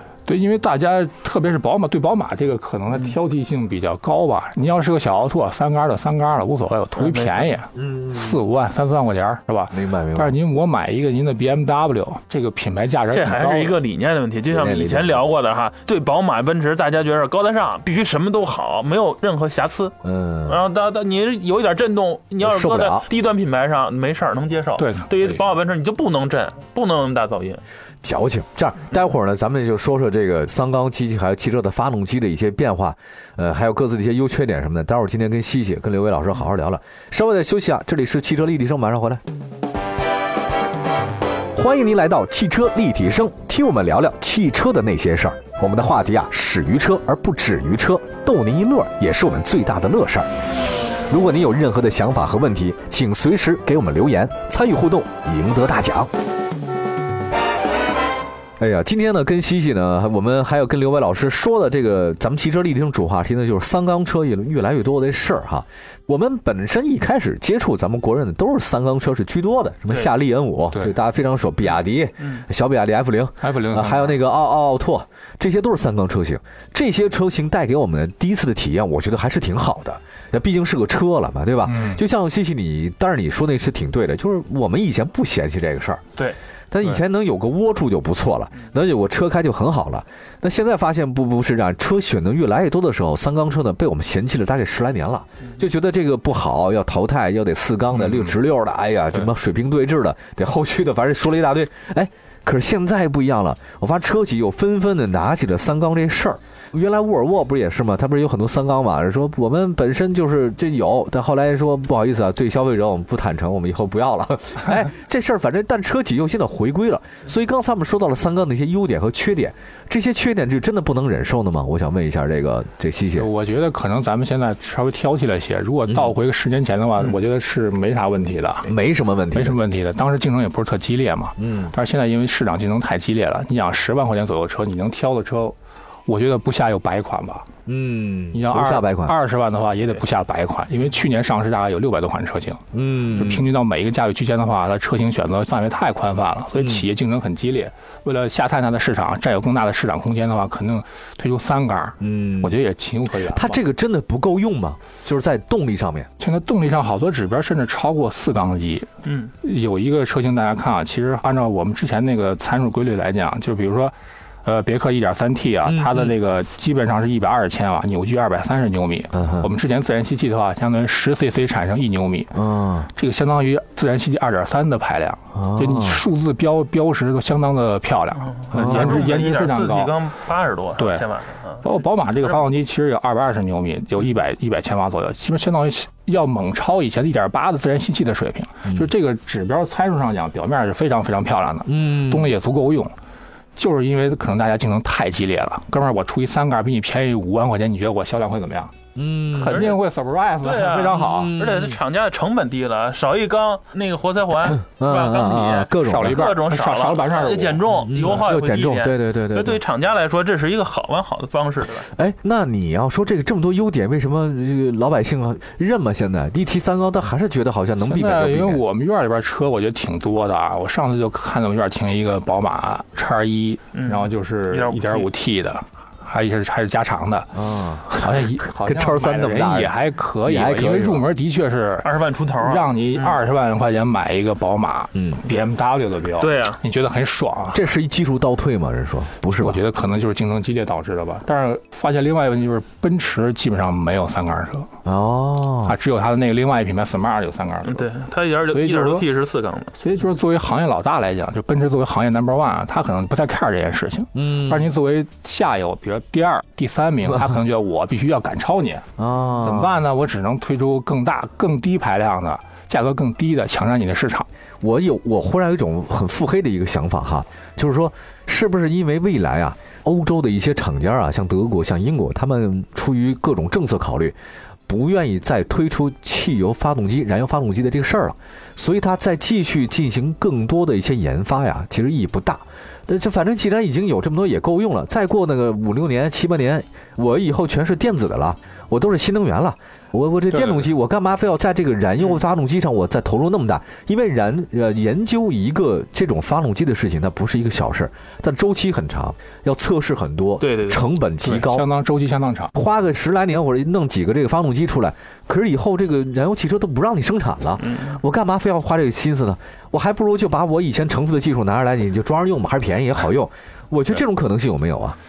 对，因为大家特别是宝马，对宝马这个可能它挑剔性比较高吧。你要是个小奥拓，三缸的三缸的无所谓，我图一便宜，嗯，四五万、三四万块钱儿是吧？明白明但是白。您我买一个您的 BMW，这个品牌价值这挺还高的是一个理念的问题，就像我们以前聊过的哈，对宝马、奔驰，大家觉得高大上，必须什么都好，没有任何瑕疵。然嗯，后到到你有一点震动，你要是受不搁在了低端品牌上没事儿能接受。对对于对宝马奔驰你就不能震，不能那么大噪音。矫情。这样，待会儿呢，咱们就说说这个三缸机器还有汽车的发动机的一些变化，呃，还有各自的一些优缺点什么的。待会儿今天跟西西、跟刘伟老师好好聊聊。稍微再休息啊，这里是汽车立体声，马上回来。欢迎您来到汽车立体声，听我们聊聊汽车的那些事儿。我们的话题啊，始于车而不止于车，逗您一乐儿也是我们最大的乐事儿。如果您有任何的想法和问题，请随时给我们留言，参与互动，赢得大奖。哎呀，今天呢，跟西西呢，我们还有跟刘伟老师说的这个咱们汽车立体声主话题呢，就是三缸车越越来越多的事儿哈。我们本身一开始接触咱们国人的都是三缸车是居多的，什么对夏利 N 五，对嗯这大家非常熟，比亚迪、嗯小比亚迪 F 零， F 零啊，还有那个奥奥奥拓，这些都是三缸车型。这些车型带给我们第一次的体验，我觉得还是挺好的。那毕竟是个车了嘛，对吧？嗯就像西西你，但是你说那是挺对的，就是我们以前不嫌弃这个事儿，对，但以前能有个窝住就不错了，能有个车开就很好了。那现在发现不不是这样，车选的越来越多的时候，三缸车呢被我们嫌弃了大概十来年了，就觉得这个不好，要淘汰，要得四缸的、嗯六直六的，哎呀，对什么水平对置的， 得后驱的，反正说了一大堆。哎，可是现在不一样了，我发现车企又纷纷的拿起了三缸这事儿。原来沃尔沃不是也是吗？它不是有很多三缸嘛？说我们本身就是这有，但后来说不好意思啊，对消费者我们不坦诚，我们以后不要了。 哎，这事儿反正但车企又现在回归了，所以刚才我们说到了三缸的一些优点和缺点，这些缺点是真的不能忍受的吗？我想问一下这个这西西，我觉得可能咱们现在稍微挑剔了一些，如果倒回十年前的话，嗯我觉得是没啥问题的，没什么问题，没什么问题的。当时竞争也不是特激烈嘛，嗯，但是现在因为市场竞争太激烈了，你想十万块钱左右的车，你能挑的车，我觉得不下有百款吧。嗯，你要不二下百款，二十万的话，也得不下百款，因为去年上市大概有六百多款车型，就嗯，平均到每一个价位区间的话，它车型选择范围太宽泛了，嗯所以企业竞争很激烈。为了下探它的市场，占有更大的市场空间的话，肯定推出三缸，嗯，我觉得也情有可原吧。它这个真的不够用吗？就是在动力上面，现在动力上好多指标甚至超过四缸机，嗯有一个车型大家看啊，其实按照我们之前那个参数规律来讲，就比如说，呃，别克 1.3T 啊嗯，它的那个基本上是一百二十千瓦，扭矩二百三十牛米。嗯我哼，们之前自然吸气的话，相当于十 cc 产生一牛米，嗯，这个相当于自然吸气二点三的排量，哦就你数字标标识都相当的漂亮，呃颜哦值颜一值非点常四 T 高。缸八十多，对千瓦啊，包括宝马这个发动机其实有二百二十牛米，有一百一百千瓦左右，其实相当于要猛超以前一点八的自然吸气的水平。就这个指标参数上讲，表面是非常非常漂亮的，嗯，东西也足够用。就是因为可能大家竞争太激烈了，哥们儿，我出一三杆儿比你便宜五万块钱，你觉得我销量会怎么样？嗯，肯定会 surprise，对啊非常好。嗯而且这厂家的成本低了，少一缸那个活塞环是嗯吧？嗯嗯钢嗯各种少了一铁半各种少少了百分之二十五减重、嗯油耗也又会减低一重，点。对对对所以对，对于厂家来说，这是一个好完好的方式，对吧？哎，那你要说这个这么多优点，为什么这个老百姓啊认吗？现在一提三高，他还是觉得好像能避免就那避因为免。我们院里边车我觉得挺多的啊，我上次就看到我们院停一个宝马叉一，嗯然后就是一点五 T 的，还是还是加长的，啊，好像一好像跟叉三那么大买的人也还可以也吧，还可以因为吧哦入门的确是二十万出头啊，让你二十万块钱买一个宝马、嗯， BMW 的标，对啊，你觉得很爽啊？这是一技术倒退吗？人说不是吧？我觉得可能就是竞争激烈导致的吧。但是发现另外一个问题就是，奔驰基本上没有三缸车得哦，啊，只有它的那个另外一品牌 Smart 有三缸车。嗯对，它一点所六以一就点是说六 T 是四缸的，所以就是作为行业老大来讲，就奔驰作为行业 number one，他可能不太 care 这件事情。嗯但是您作为下游，比如第二、第三 名，他可能觉得我必须要赶超你，啊，怎么？办呢？我只能推出更大、更低排量的。价格更低的抢占你的市场，我有我忽然有一种很腹黑的一个想法哈，就是说，是不是因为未来啊，欧洲的一些厂家啊，像德国、像英国，他们出于各种政策考虑，不愿意再推出汽油发动机、燃油发动机的这个事儿了，所以它再继续进行更多的一些研发呀，其实意义不大。但这反正既然已经有这么多也够用了，再过那个五六年、七八年，我以后全是电子的了，我都是新能源了。我我这对电动机，我干嘛非要在这个燃油发动机上我再投入那么大？因为燃呃研究一个这种发动机的事情，它不是一个小事儿，但周期很长，要测试很多，对对对成本极对高，相当周期相当长。花个十来年或者弄几个这个发动机出来，可是以后这个燃油汽车都不让你生产了，嗯，我干嘛非要花这个心思呢？我还不如就把我以前成熟的技术拿出来，你就装着用吧，还是便宜也好用。我觉得这种可能性有没有啊？